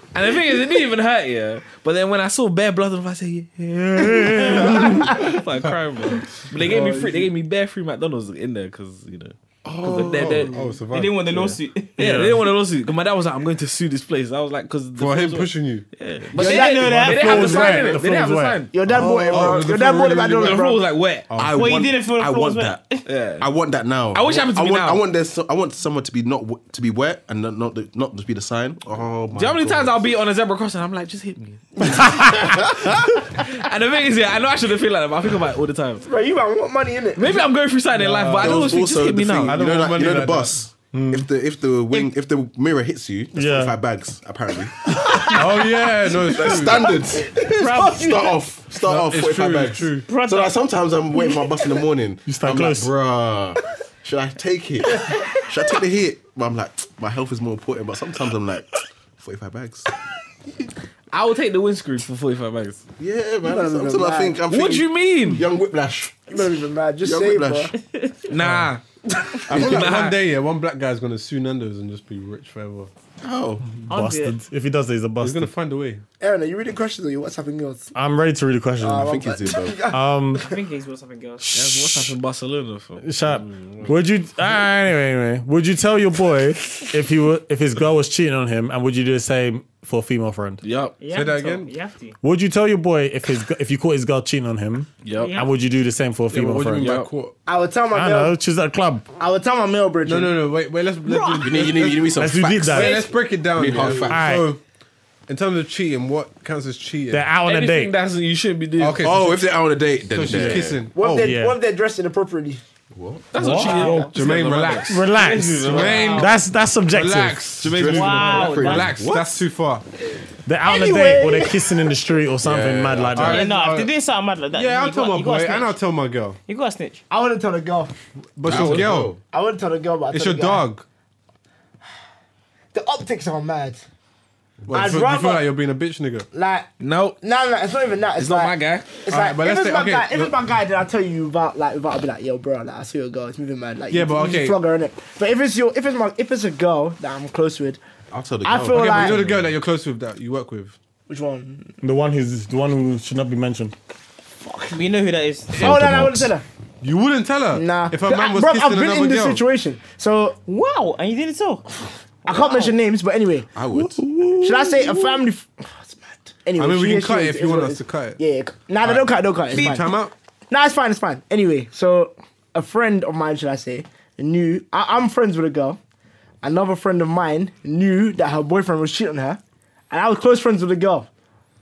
And the thing is, it didn't even hurt, yeah. But then when I saw bare blood, on the floor, I said, yeah. It's like crying, bro. But they gave me free. They gave me bare free McDonald's in there because you know. 'cause they- they- they- Oh, They survive. didn't want the lawsuit. yeah, they didn't want to lawsuit. 'Cause my dad was like, "I'm going to sue this place." I was like, "Cause the For him floors were- pushing you. but they dad didn't, know they that? didn't have the Floor's sign. wet. in it. The They didn't have the floor's sign. Your dad bought it, bro. the Your floor dad bought it, Oh, really I The don't floor was know. like wet. I Well, want, he didn't feel the I floor want was that. wet. I want that now. I wish I happened to I me want, now. I want there's. So, I want someone to be not w- to be wet and not not, the, not to be the sign. Oh Do my. you know how many God. times I'll be on a zebra crossing? I'm like, just hit me. and the thing is, yeah, I know I shouldn't feel like that, but I think about it all the time. Bro, you might want money in it. Maybe I'm going through something in life, but I There don't was think just also hit me the thing, now. I You don't know, want like, you money know the like bus. If the if the wing if the mirror hits you, that's Yeah. yeah. five bags apparently. Oh, yeah. No, it's true. Standards. start off. Start off. it's 45 true, it's bags. true. So like, sometimes I'm waiting for my bus in the morning. You stand I'm close. Like, Bruh, should I take it? Should I take the hit? But I'm like, my health is more important. But sometimes I'm like, 45 bags. I will take the windscreen for 45 bags. Yeah, man. don't Sometimes even I think I'm What do thinking you mean? young whiplash. You don't even mad. Just Young say, bro. whiplash. Nah. I feel like one day, yeah, one black guy's going to sue Nando's and just be rich forever. Oh. Bastard. If he does that, he's a He's going bastard. to find a way. Aaron, are you reading questions or you WhatsApping girls? I'm ready to read the question. I think he's doing though. Um, I think he's got something else. That's what's happened in Barcelona for. Sharp. Would you ah, anyway, anyway? Would you tell your boy if he were, if his girl was cheating on him, and would you do the same for a female friend? Yup. You Say have that to tell- again? You have to. Would you tell your boy if his g- if you caught his girl cheating on him, Yup. Yeah. and would you do the same for a Yeah, female but what do you friend? mean by Yeah. court? I would tell my I male. know. She's at a club. I would tell my male bridge. No, no, no. Wait, wait. Let's, let's, You need, you need, you need some Let's do deep facts. dive. Wait, let's break it down. Need Yeah. hard facts. So, in terms of cheating, what counts as cheating? They're out on a Anything date. that's you shouldn't be doing. okay, so Oh, if they're out on a date, then she's, so she's they're- kissing. What, Oh, if they're, yeah. what if they're dressed inappropriately? That's not cheating. Wow. Jermaine, relax. Relax. Jermaine, That's that's subjective. relax. Jermaine, Dressed Wow, inappropriately. that's- relax. That's too far. They're out on a date or they're kissing in the street or something Yeah. mad like that. Yeah, no, if Alright. they're doing something mad like that, uh, Yeah, you I'll tell got- my you got boy a and I'll snitch. tell my girl. You got a snitch. I wouldn't tell the girl. But it's your girl. I wouldn't tell the girl, but I'd It's tell your the guy. dog. The optics are mad. Well, I'd you feel, you feel rather- like you're being a bitch, nigga. Like, No, no, no, it's not even that. It's, it's not like- my guy. It's Alright, like, but if let's it's say- my okay, guy, if look- it's my guy, then I'll tell you about like about I'll be like, yo, bro, like I see your girl, it's moving mad. Like, Yeah, you, but you okay. flog her in it. But if it's your, if it's my, if it's a girl that I'm close with, I'll tell the I girl. feel Okay, but like you're the girl that you're close with, that you work with. which one? The one who's the one who should not be mentioned. We know who that is. Oh no, no, I wouldn't tell her. You wouldn't tell her. Nah, If her man was Bruv, kissing I've been another in this girl. situation, so Wow, and you didn't tell. I can't mention names. But anyway, I would. should I say a family? F- That's mad. Anyway, I mean, we she can is- cut she it is- if you is want what us to is. cut it. Yeah, yeah. c- Nah, no, don't cut, it, don't cut. it, It's fine. Time out. Nah, it's fine, it's fine. Anyway, so a friend of mine, should I say, knew I, I'm friends with a girl. Another friend of mine knew that her boyfriend was cheating on her, and I was close friends with the girl.